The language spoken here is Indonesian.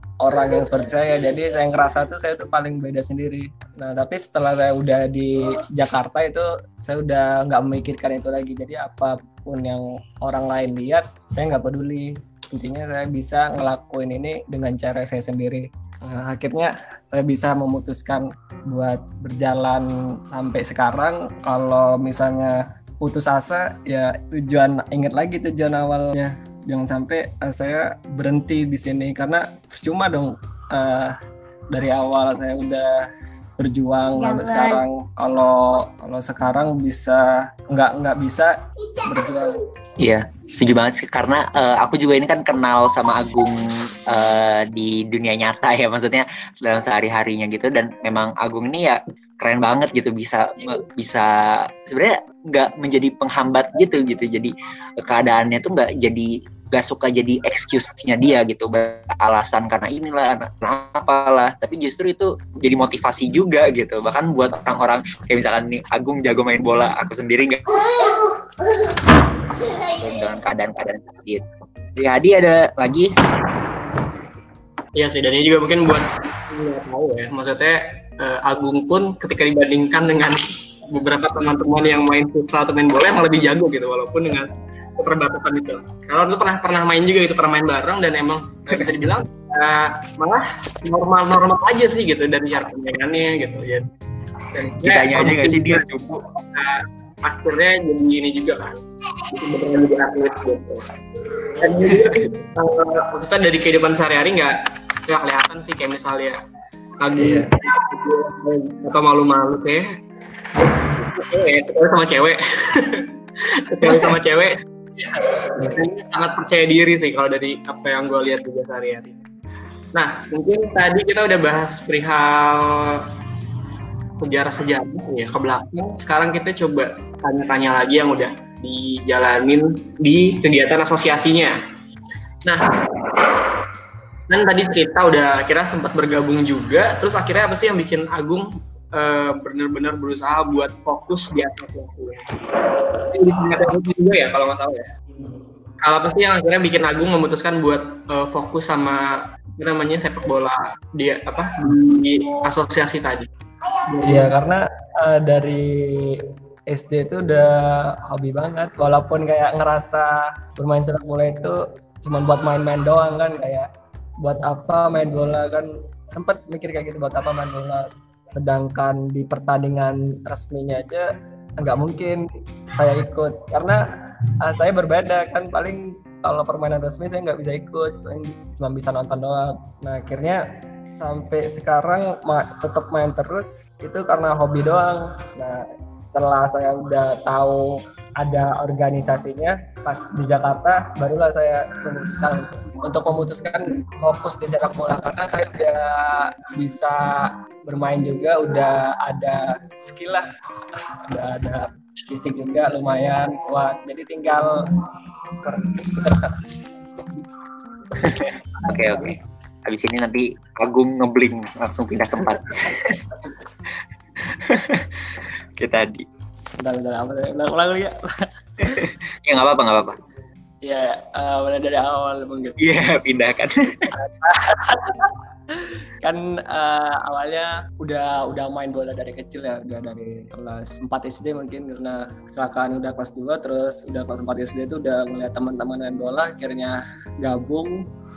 orang yang seperti saya jadi saya ngerasa tuh saya tuh paling beda sendiri. Nah tapi setelah saya udah di Jakarta itu saya udah nggak memikirkan itu lagi. Jadi apa pun yang orang lain lihat saya nggak peduli. Intinya saya bisa ngelakuin ini dengan cara saya sendiri. Nah, akhirnya saya bisa memutuskan buat berjalan sampai sekarang. Kalau misalnya putus asa ya tujuan ingat lagi tujuan awalnya. Jangan sampai uh, saya berhenti di sini. Karena percuma dong uh, dari awal saya udah berjuang sampai sekarang. Kalau kalau sekarang bisa nggak nggak bisa berjuang. Iya setuju banget sih. Karena uh, aku juga ini kan kenal sama Agung uh, di dunia nyata ya maksudnya dalam sehari harinya gitu. Dan memang Agung ini ya keren banget gitu bisa bisa sebenarnya nggak menjadi penghambat gitu gitu. Jadi keadaannya tuh nggak jadi gak suka jadi excuse-nya dia gitu alasan karena inilah kenapa lah tapi justru itu jadi motivasi juga gitu. Bahkan buat orang-orang kayak misalkan nih Agung jago main bola aku sendiri nggak. Dengan keadaan-keadaan seperti itu. Di Hadi ada lagi? Iya sih, dan ini juga mungkin buat nggak tahu ya, maksudnya uh, Agung pun ketika dibandingkan dengan beberapa teman-teman yang main futsal atau main bola emang lebih jago gitu, walaupun dengan keterbatasan itu. Kalau itu pernah pernah main juga gitu, pernah main bareng dan emang bisa dibilang uh, malah normal-normal aja sih gitu dari cara pemainannya gitu ya. Dan kita ya, aja nggak sih dia cukup. Uh, akhirnya jadi ini juga kan, itu benar jadi atlet gitu. Dan juga uh, maksudnya dari kehidupan sehari-hari nggak nggak kelihatan sih kayak misalnya lagi iya. atau malu-malu kayak cewek sama cewek sama cewek sangat percaya diri sih kalau dari apa yang gue lihat juga sehari-hari. Nah, mungkin tadi kita udah bahas perihal sejarah-sejarah ya ke belakang. Sekarang kita coba tanya-tanya lagi yang udah dijalanin di kegiatan asosiasinya. Nah, kan tadi cerita udah kira sempat bergabung juga, terus akhirnya apa sih yang bikin Agung uh, benar-benar berusaha buat fokus di atas waktu. Ini di juga ya kalau nggak salah ya. Kalau apa sih yang akhirnya bikin Agung memutuskan buat uh, fokus sama namanya sepak bola dia apa di asosiasi tadi? Iya karena uh, dari SD itu udah hobi banget walaupun kayak ngerasa bermain sepak bola itu cuma buat main-main doang kan kayak buat apa main bola kan sempet mikir kayak gitu buat apa main bola sedangkan di pertandingan resminya aja nggak mungkin saya ikut. Karena uh, saya berbeda kan. Paling kalau permainan resmi saya nggak bisa ikut cuma bisa nonton doang. Nah akhirnya sampai sekarang ma tetap main terus itu karena hobi doang. Nah setelah saya udah tahu ada organisasinya pas di Jakarta barulah saya memutuskan untuk memutuskan fokus di sepak bola. Karena saya udah bisa bermain juga udah ada skill lah. Udah ada fisik juga lumayan kuat. Jadi tinggal oke oke. Habis ini nanti Agung ngebling langsung pindah tempat. Kita di udah udah apa ulang ulang ya ya nggak apa-apa nggak apa-apa. Ya uh, mulai dari awal mungkin iya yeah, pindahkan kan uh, awalnya udah udah main bola dari kecil ya udah dari kelas 4 SD mungkin karena kecelakaan udah kelas 2 terus udah kelas 4 SD itu udah ngeliat teman-teman main bola akhirnya gabung